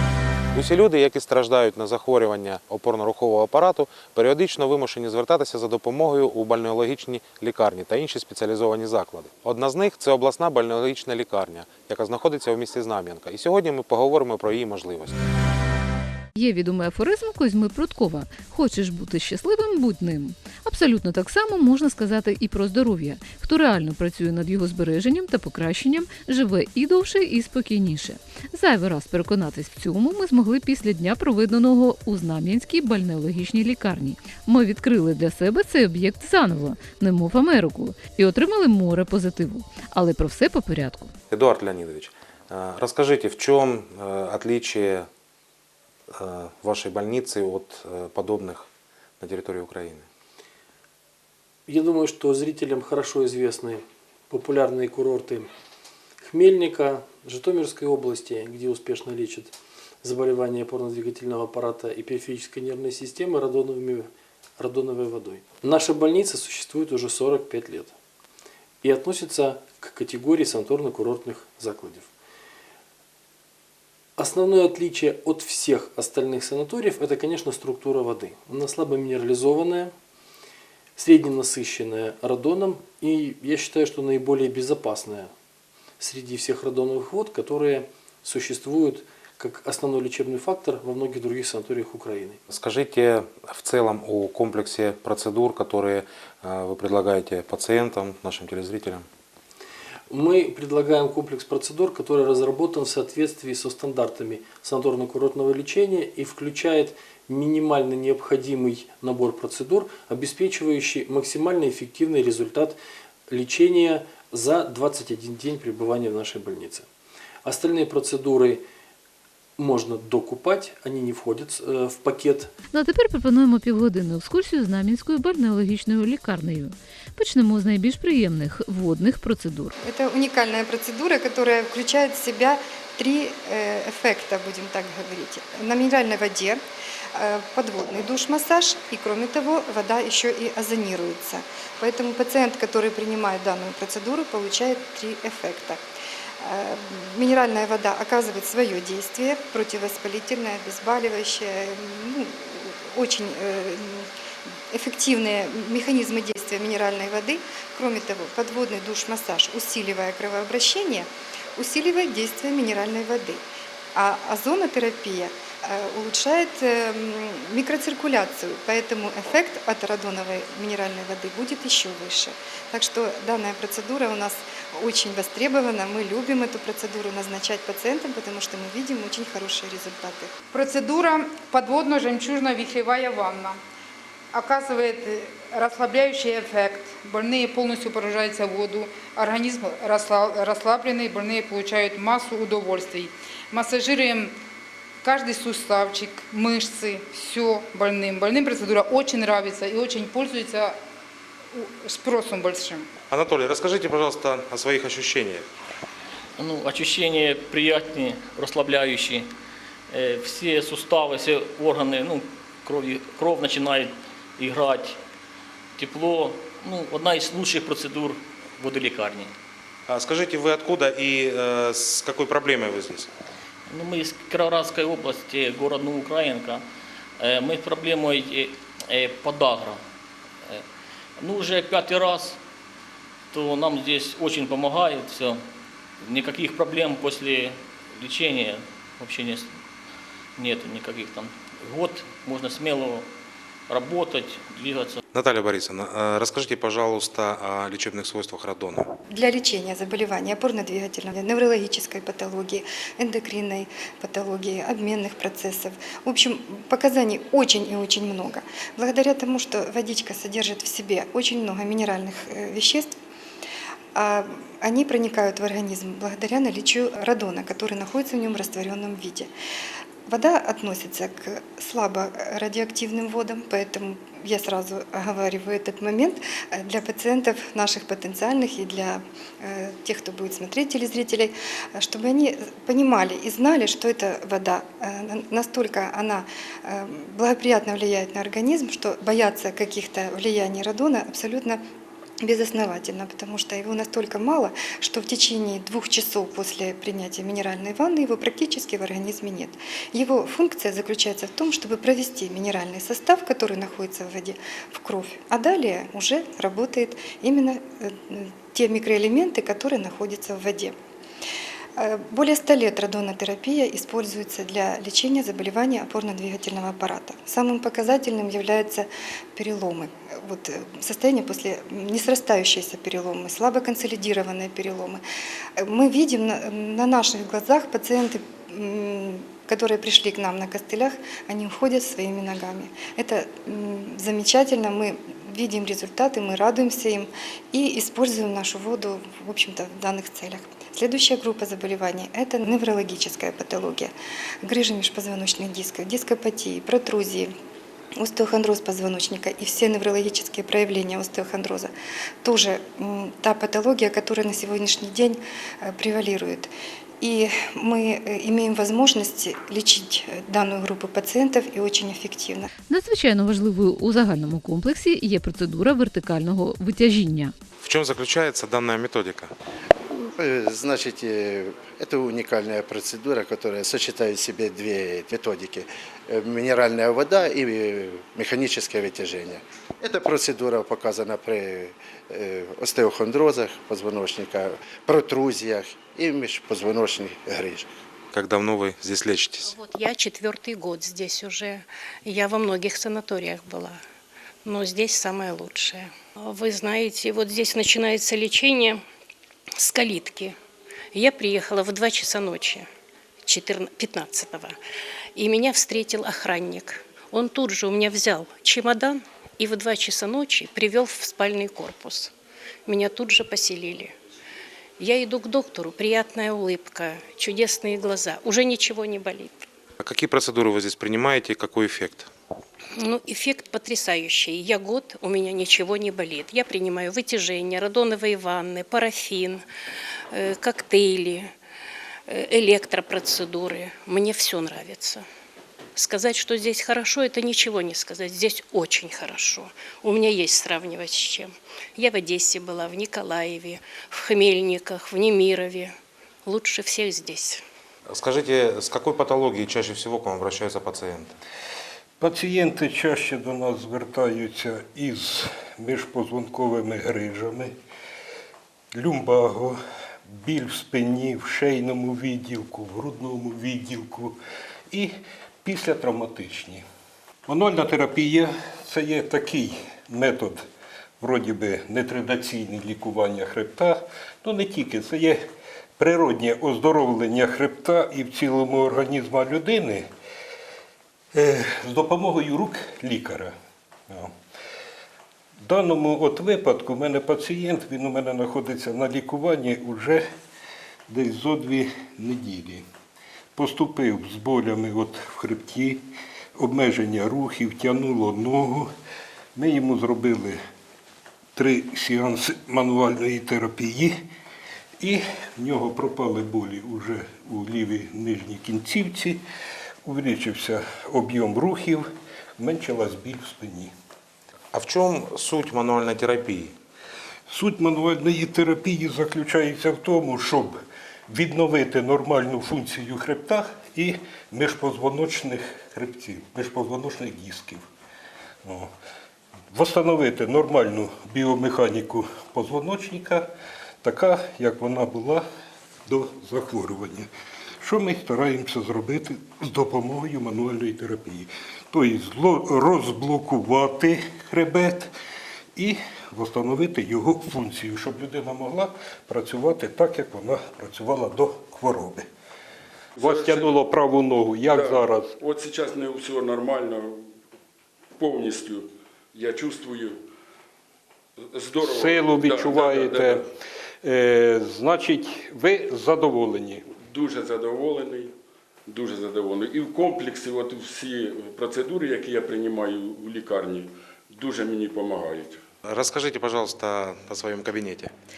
Усі люди, які страждають на захворювання опорно-рухового апарату, періодично вимушені звертатися за допомогою у бальнеологічні лікарні та інші спеціалізовані заклади. Одна з них це обласна бальнеологічна лікарня, яка знаходиться у місті Знам'янка. І сьогодні ми поговоримо про її можливості. Є відомий афоризм Козьми Прудкова Хочеш бути щасливим, будь ним. Абсолютно так само можна сказати і про здоров'я. Хто реально працює над його збереженням та покращенням, живе і довше, і спокійніше. Зайвий раз переконатись в цьому ми змогли після дня, проведеного у Знам'янській бальнеологічній лікарні. Ми відкрили для себе цей об'єкт заново, немов Америку, і отримали море позитиву. Але про все по порядку. Едуард Леонідович, е, розкажіть, в чому е, отличие вашей больницы от э, подобных на территории Украины? Я думаю, что зрителям хорошо известны популярные курорты Хмельника, Житомирской области, где успешно лечат заболевания опорно-двигательного аппарата и периферической нервной системы радоновыми, радоновой водой. Наша больница существует уже 45 лет и относится к категории санаторно-курортных закладов. Основное отличие от всех остальных санаториев – это, конечно, структура воды. Она слабо минерализованная, средненасыщенная радоном и я считаю, что наиболее безопасная среди всех радоновых вод, которые существуют как основной лечебный фактор во многих других санаториях Украины. Скажите в целом о комплексе процедур, которые э, вы предлагаете пациентам, нашим телезрителям. Мы предлагаем комплекс процедур, который разработан в соответствии со стандартами санаторно-курортного лечения и включает минимально необходимый набор процедур, обеспечивающий максимально эффективный результат лечения за 21 день пребывания в нашей больнице. Остальные процедуры можна докупати, вони не входять э, в пакет. Ну а тепер пропонуємо півгодинну екскурсію з намінською барнеологічною лікарнею. Почнемо з найбільш приємних водних процедур. Це унікальна процедура, яка включає в себе три е, ефекти, будемо так говорити. На мінеральній воді Е, подводный душ-массаж, и кроме того, вода еще и озонируется. Поэтому пациент, который принимает данную процедуру, получает три эффекта. Э, минеральная вода оказывает свое действие, противовоспалительное, обезболивающее, ну, очень э, эффективные механизмы действия минеральной воды. Кроме того, подводный душ-массаж, усиливая кровообращение, усиливает действие минеральной воды. А озонотерапия – улучшает э, микроциркуляцию, поэтому эффект от радоновой минеральной воды будет еще выше. Так что данная процедура у нас очень востребована. Мы любим эту процедуру назначать пациентам, потому что мы видим очень хорошие результаты. Процедура подводно-жемчужно-вихревая ванна оказывает э, расслабляющий эффект. Больные полностью погружаются в воду, организм расслаб- расслабленный, больные получают массу удовольствий. Массажируем каждый суставчик, мышцы, все больным. Больным процедура очень нравится и очень пользуется спросом большим. Анатолий, расскажите, пожалуйста, о своих ощущениях. Ну, ощущения приятные, расслабляющие. Э, все суставы, все органы, ну, кровь, кровь начинает играть, тепло. Ну, одна из лучших процедур водолікарні. А скажите, вы откуда и э, с какой проблемой вы здесь? Ну, мы из Кировоградской области, город Украинка. Е, мы с проблемой е, е, подагра. Ну, уже пятый раз, то нам здесь очень помогает все. Никаких проблем после лечения вообще нет, нету никаких там. Год можно смело работать, двигаться. Наталья Борисовна, э, расскажите, пожалуйста, о лечебных свойствах радона. Для лечения заболеваний опорно-двигательной, неврологической патологии, эндокринной патологии, обменных процессов. В общем, показаний очень и очень много. Благодаря тому, что водичка содержит в себе очень много минеральных э, веществ, а они проникают в организм благодаря наличию радона, который находится в нем в растворенном виде. Вода относится к слабо радиоактивным водам, поэтому я сразу оговариваю этот момент. Для пациентов наших потенциальных и для э, тех, кто будет смотреть телезрителей, чтобы они понимали и знали, что эта вода. Э, настолько она э, благоприятно влияет на организм, что бояться каких-то влияний радона абсолютно безосновательно, потому что его настолько мало, что в течение двух часов после принятия минеральной ванны его практически в организме нет. Его функция заключается в том, чтобы провести минеральный состав, который находится в воде, в кровь, а далее уже работает именно э, э, те микроэлементы, которые находятся в воде. Э, Более 100 лет радонотерапия используется для лечения заболеваний опорно-двигательного аппарата. Самым показательным являются переломы. Вот э, состояние после несрастающиеся переломы, слабо консолидированные переломы. Э, Мы видим на, на наших глазах пациенты, которые пришли к нам на костылях, они уходят своими ногами. Это замечательно, мы видим результаты, мы радуемся им и используем нашу воду, в общем-то, в данных целях. Следующая группа заболеваний – это неврологическая патология, грыжа межпозвоночных дисков, дископатии, протрузии, остеохондроз позвоночника и все неврологические проявления остеохондроза. Тоже та патология, которая на сегодняшний день э, превалирует. И мы э, имеем можливість лічити э, дану групу пацієнтів і дуже ефективно. Надзвичайно важливою у загальному комплексі є процедура вертикального витяжіння. В чому заключається дана методика? Э, Значит, э, это уникальная процедура, которая сочетает в себе две методики. Э, Минеральная вода и механическое вытяжение. Эта процедура показана при остеохондрозах позвоночника, протрузиях и межпозвоночных грыжах. Как давно вы здесь лечитесь? Вот я четвертый год здесь уже. Я во многих санаториях была, но здесь самое лучшее. Вы знаете, вот здесь начинается лечение с калитки. Я приехала в 2 часа ночи, 15-го, и меня встретил охранник. Он тут же у меня взял чемодан и в 2 часа ночи привел в спальный корпус. Меня тут же поселили. Я иду к доктору, приятная улыбка, чудесные глаза, уже ничего не болит. А какие процедуры вы здесь принимаете и какой эффект? Ну, эффект потрясающий. Я год, у меня ничего не болит. Я принимаю вытяжение, радоновые ванны, парафин, э, коктейли, э, электропроцедуры. Мне все нравится. Сказать, что здесь хорошо, это ничего не сказать. Здесь очень хорошо. У меня есть сравнивать с чем. Я в Одессе была, в Николаеве, в Хмельниках, в Немирове. Лучше всех здесь. Скажите, с какой патологией чаще всего к вам обращаются пациенты? Пацієнти чаще до нас звертаються із міжпозвонковими грижами, люмбаго, біль в спині, в шийному відділку, в грудному відділку і післятравматичні. Мануальна терапія це є такий метод, вроді би, нетрадиційне лікування хребта, ну не тільки, це є природнє оздоровлення хребта і в цілому організму людини. Е, з допомогою рук лікаря. В даному от випадку в мене пацієнт, він у мене знаходиться на лікуванні вже десь зо дві неділі. Поступив з болями от в хребті, обмеження рухів, тягнуло ногу. Ми йому зробили три сеанси мануальної терапії, і в нього пропали болі вже у лівій нижній кінцівці, увеличився об'єм рухів, зменшилась біль в спині. А в чем суть мануальной терапии? Суть мануальної терапії заключається в тому, щоб відновити нормальну функцію хребта і міжпозвоночних хребців, міжпозвоночних дисків. О. Восстановити нормальну біомеханіку позвоночника, така, як вона була до захворювання. Що ми стараємося зробити з допомогою мануальної терапії? Тобто зло- розблокувати хребет і встановити його функцію, щоб людина могла працювати так, як вона працювала до хвороби. Вас тягнуло праву ногу, як Да. зараз? Вот сейчас мне все нормально, полностью я чувствую здорово. Силу Да, да, відчуваєте. да, да, да. Е, значить, ви задоволені. Дуже задоволений, дуже задоволений. І в комплексі от всі процедури, які я приймаю в лікарні, дуже мені допомагають. Расскажите, пожалуйста, о своем кабинете.